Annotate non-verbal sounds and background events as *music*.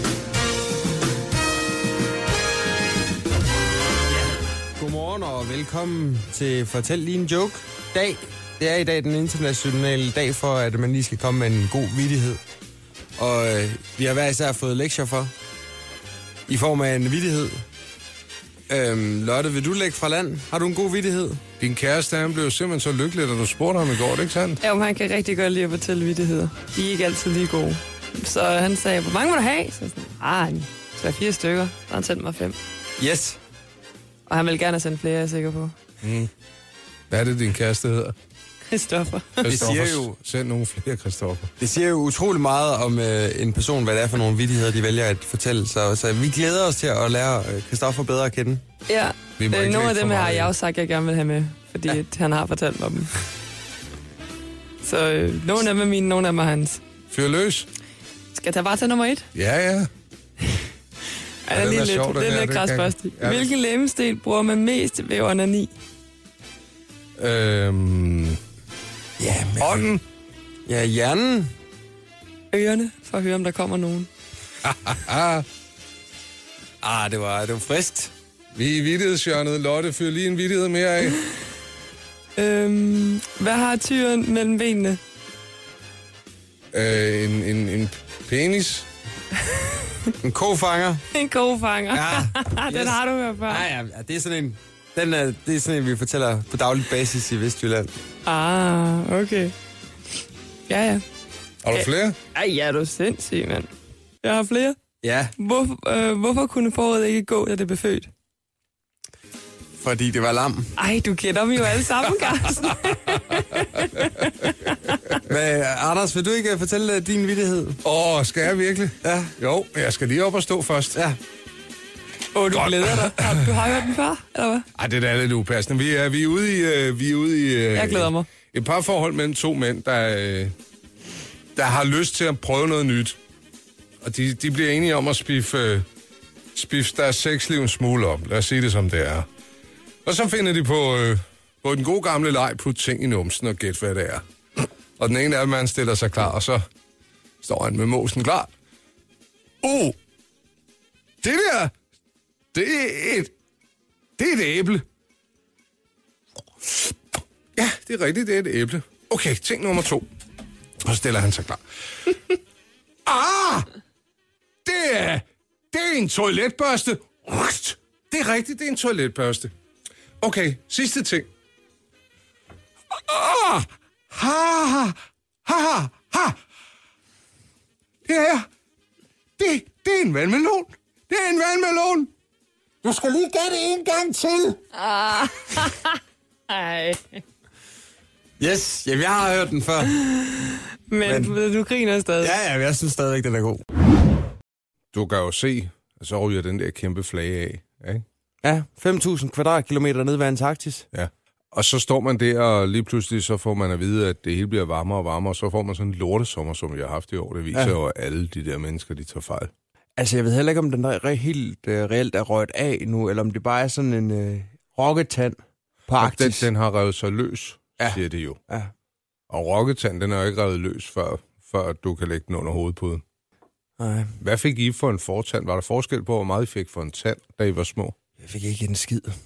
Godmorgen og velkommen til Fortæl lige en joke. Dag. Det er i dag den internationale dag for, at man lige skal komme med en god vidighed. Og øh, vi har hver især fået lektier for. I form af en vidighed. Øhm, Lotte, vil du lægge fra land? Har du en god vidighed? *laughs* Din kæreste, han blev simpelthen så lykkelig, da du spurgte ham i går, det er ikke sandt? Jo, han kan rigtig godt lide at fortælle vittigheder. De er ikke altid lige gode. Så han sagde, hvor mange vil du have? Så jeg sådan, ah, en- så er fire stykker. Og han sendte mig fem. Yes. Og han ville gerne sende flere, jeg er sikker på. *laughs* Hvad er det, din kæreste hedder? Christoffer. Det siger Christoffer, jo- Send nogle flere, Christoffer. Det siger jo utrolig meget om øh, en person, hvad det er for nogle vittigheder, de vælger at fortælle. Så, så vi glæder os til at lære øh, Christoffer bedre at kende. Ja, Vi må øh, ikke nogle af lægge dem for her har meget i. jeg jo sagt, at jeg gerne vil have med, fordi ja. han har fortalt mig om dem. Så øh, nogle af dem er mine, nogle af dem er hans. Fyr løs. Skal jeg tage bare til nummer et? Ja, ja. Ja, den er lige er lidt, sjov, den det her, er lidt det kan- græsbørst. ja, det- Hvilken lemstil bruger man mest ved onani? Øhm, Ja, men... ånden. Ja, hjernen. Ørerne, for at høre, om der kommer nogen. Ah, det var, det var friskt. Vi er i vittighedshjørnet. Lotte, fyr lige en vittighed mere af. Øhm, hvad har tyren mellem benene? Øh, en, en, en penis. En kofanger. *laughs* En kofanger. Ja, *laughs* *laughs* den yes. har du hørt før. Nej, ja, ja, det er sådan en... Den er, det er sådan en, vi fortæller på daglig basis i Vestjylland. Ah, okay. Ja, ja. Har du Ja. flere? Ej, ja, du er sindssyg, mand. Jeg har flere. Ja, Hvor, øh, hvorfor kunne foråret ikke gå, da det blev født? fordi det var lam. Ej, du kender dem jo alle *laughs* sammen, Carsten. Men øh, Anders, vil du ikke øh, fortælle øh, din vittighed? Åh, oh, skal jeg virkelig? Ja. Jo, jeg skal lige op og stå først. Ja. Åh, oh, du glæder dig. Har- Du har hørt den før, eller hvad? Ej, det er da lidt upassende. Vi er, vi er ude i... Øh, vi er ude i øh, Jeg glæder mig. Et par forhold mellem to mænd, der, øh, der har lyst til at prøve noget nyt. Og de, de bliver enige om at spiffe, øh, spiffe deres sexliv en smule op. Lad os sige det, som det er. Og så finder de på, øh, på den gode gamle leg, put ting i numsen og gæt, hvad det er. Og den ene af dem, han stiller sig klar, og så står han med mosen klar. Uh! Det der, det er et, det er et æble. Ja, det er rigtigt, det er et æble. Okay, ting nummer to. Og så stiller han sig klar. ah! Det er, det er en toiletbørste. Det er rigtigt, det er en toiletbørste. Okay, sidste ting. Ah! Ha! Ha! Ha! Ha! Det er, det, det er en vandmelon. Det er en vandmelon. Du skal lige gøre det en gang til. Ej. Yes, jamen jeg har hørt den før. Men, Men du griner stadig. Ja, ja, jeg synes stadigvæk, den er god. Du kan jo se, at så ryger den der kæmpe flage af. Ikke? Ja, 5.000 kvadratkilometer ned ved Antarktis. Ja. Og så står man der, og lige pludselig så får man at vide, at det hele bliver varmere og varmere, og så får man sådan en lortesommer, som vi har haft i år. Det viser Ja. ja. jo, at alle de der mennesker, de tager fejl. Altså, jeg ved heller ikke, om den re- helt øh, reelt er røget af nu, eller om det bare er sådan en øh, rokketand på Og den, Arktis. den har revet sig løs, Ja. ja. siger de jo. Ja. Og rokketand, den er jo ikke revet løs, før, før du kan lægge den under hovedpuden. Nej, Hvad fik I for en fortand? Var der forskel på, hvor meget I fik for en tand, da I var små? jeg fik ikke en skid.